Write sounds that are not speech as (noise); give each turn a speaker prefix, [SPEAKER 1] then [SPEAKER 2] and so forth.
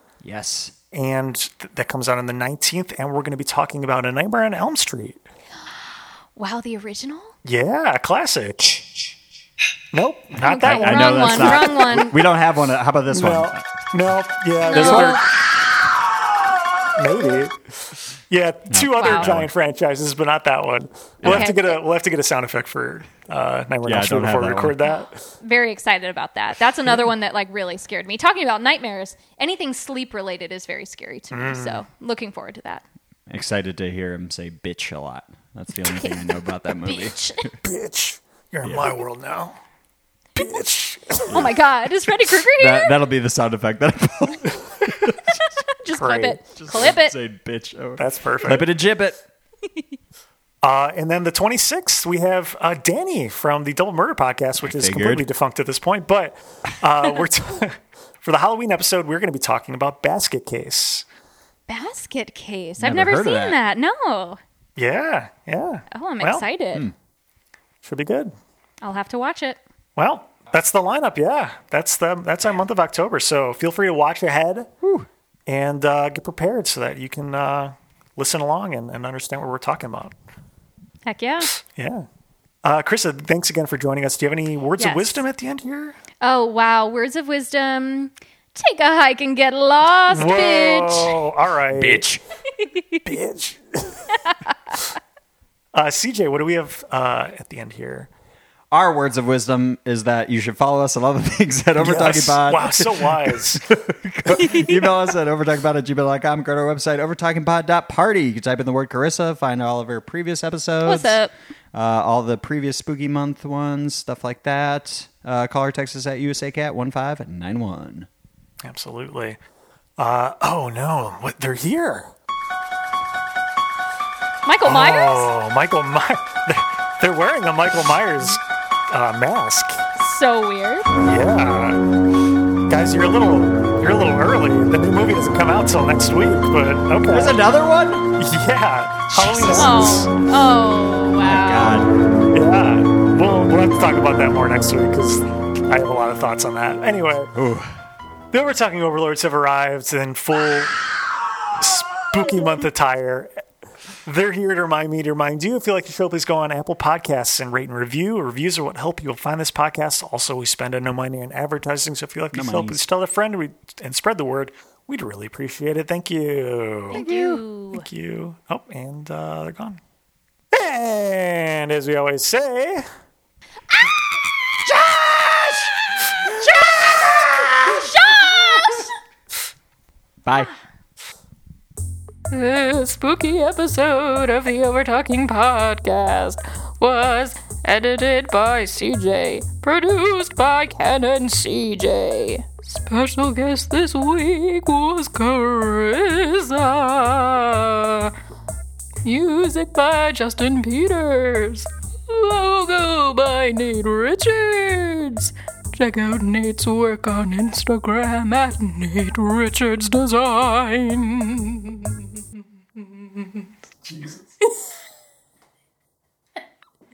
[SPEAKER 1] Yes.
[SPEAKER 2] and th- that comes out on the 19th. And we're going to be talking about A Nightmare on Elm Street.
[SPEAKER 3] Wow, the original?
[SPEAKER 2] Yeah, classic. Nope, not that
[SPEAKER 3] Okay,
[SPEAKER 2] one.
[SPEAKER 1] I know
[SPEAKER 3] wrong
[SPEAKER 1] that's
[SPEAKER 3] one,
[SPEAKER 1] not.
[SPEAKER 3] wrong one.
[SPEAKER 1] (laughs) We, we don't have one. How about this
[SPEAKER 2] No,
[SPEAKER 1] one?
[SPEAKER 2] no, yeah,
[SPEAKER 3] No.
[SPEAKER 2] there's other, maybe. Yeah, two other
[SPEAKER 3] Wow.
[SPEAKER 2] giant franchises, but not that one. We'll have to
[SPEAKER 3] Okay.
[SPEAKER 2] get a we'll have to get a sound effect for uh, Nightmare on
[SPEAKER 1] Yeah,
[SPEAKER 2] Elm
[SPEAKER 1] I
[SPEAKER 2] Street
[SPEAKER 1] don't have
[SPEAKER 2] before we
[SPEAKER 1] that one.
[SPEAKER 2] record that.
[SPEAKER 3] Very excited about that. That's another one that like really scared me. Talking about nightmares, anything sleep related is very scary to me.
[SPEAKER 1] Mm.
[SPEAKER 3] So looking forward to that. (laughs)
[SPEAKER 1] Excited to hear him say bitch a lot. That's the only thing I know about
[SPEAKER 3] (laughs)
[SPEAKER 1] that movie.
[SPEAKER 3] Bitch.
[SPEAKER 2] Bitch, you're in my world now. Bitch.
[SPEAKER 3] Oh my god, is Freddy Krueger here?
[SPEAKER 1] That, that'll be the sound effect that I pull.
[SPEAKER 3] Just
[SPEAKER 2] great.
[SPEAKER 3] clip it. clip it.
[SPEAKER 1] Say bitch. Over.
[SPEAKER 2] That's perfect.
[SPEAKER 1] Clip it and jib it.
[SPEAKER 2] Uh, and then the 26th, we have uh, Danny from the Double Murder Podcast, which is
[SPEAKER 1] figured.
[SPEAKER 2] completely defunct at this point. But uh, we're t- (laughs) for the Halloween episode, we're going to be talking about Basket Case.
[SPEAKER 3] Basket case. I've
[SPEAKER 1] Never
[SPEAKER 3] never
[SPEAKER 1] heard of
[SPEAKER 3] seen
[SPEAKER 1] that.
[SPEAKER 3] that. No.
[SPEAKER 2] Yeah, yeah.
[SPEAKER 3] Oh, I'm
[SPEAKER 2] Well,
[SPEAKER 3] excited.
[SPEAKER 1] hmm.
[SPEAKER 2] Should be good.
[SPEAKER 3] I'll have to watch it.
[SPEAKER 2] Well, that's the lineup. Yeah, that's the that's our month of October. So feel free to watch ahead and uh, get prepared so that you can uh, listen along and, and understand what we're talking about.
[SPEAKER 3] Heck yeah.
[SPEAKER 2] Yeah. Uh, Krista, thanks again for joining us. Do you have any words of
[SPEAKER 3] Yes.
[SPEAKER 2] wisdom at the end here?
[SPEAKER 3] Oh wow, words of wisdom. Take a hike and get lost, bitch.
[SPEAKER 2] Whoa! All right,
[SPEAKER 1] Bitch.
[SPEAKER 2] (laughs) bitch. (laughs) uh, CJ, what do we have uh, at the end here?
[SPEAKER 1] Our words of wisdom is that you should follow us on all the (laughs) things at Overtalking
[SPEAKER 2] Yes.
[SPEAKER 1] Pod. (laughs)
[SPEAKER 2] Wow, so wise.
[SPEAKER 1] Email us at overtalkingpod at gmail.com. Go to our website, overtalkingpod.party. You can type in the word Carissa, find all of our previous episodes.
[SPEAKER 3] What's up?
[SPEAKER 1] Uh, all the previous Spooky Month ones, stuff like that. Uh, call or text us at USACat1591.
[SPEAKER 2] Absolutely. Uh, oh no, what they're here.
[SPEAKER 3] Michael Myers?
[SPEAKER 2] Oh, Michael Myers. (laughs) They're wearing a Michael Myers uh, mask.
[SPEAKER 1] Oh.
[SPEAKER 3] So weird.
[SPEAKER 2] Yeah. Guys, you're a little you're a little early. The new movie doesn't come out till next week, but okay.
[SPEAKER 1] There's another one?
[SPEAKER 2] (laughs) yeah. Halloween
[SPEAKER 3] Oh.
[SPEAKER 2] is-
[SPEAKER 3] Oh wow.
[SPEAKER 1] God.
[SPEAKER 2] (laughs) Yeah. We'll, we'll have to talk about that more next week because I have a lot of thoughts on that. Anyway. The Overtalking Overlords have arrived in full spooky month attire. They're here to remind me to remind you. If you like the show, please go on Apple Podcasts and rate and review. Reviews are what help you find this podcast. Also, we spend no money on advertising, so if you like the
[SPEAKER 1] No
[SPEAKER 2] show,
[SPEAKER 1] monies.
[SPEAKER 2] please tell a friend we- and spread the word. We'd really appreciate it. Thank you.
[SPEAKER 3] Thank you.
[SPEAKER 2] Thank you. Oh, and uh, they're gone. And as we always say,
[SPEAKER 1] Bye.
[SPEAKER 4] This spooky episode of the Overtalking Podcast was edited by CJ, produced by Ken and CJ. Special guest this week was Carissa. Music by Justin Peters. Logo by Nate Richards. Check out Nate's work on Instagram at Nate Richards Design.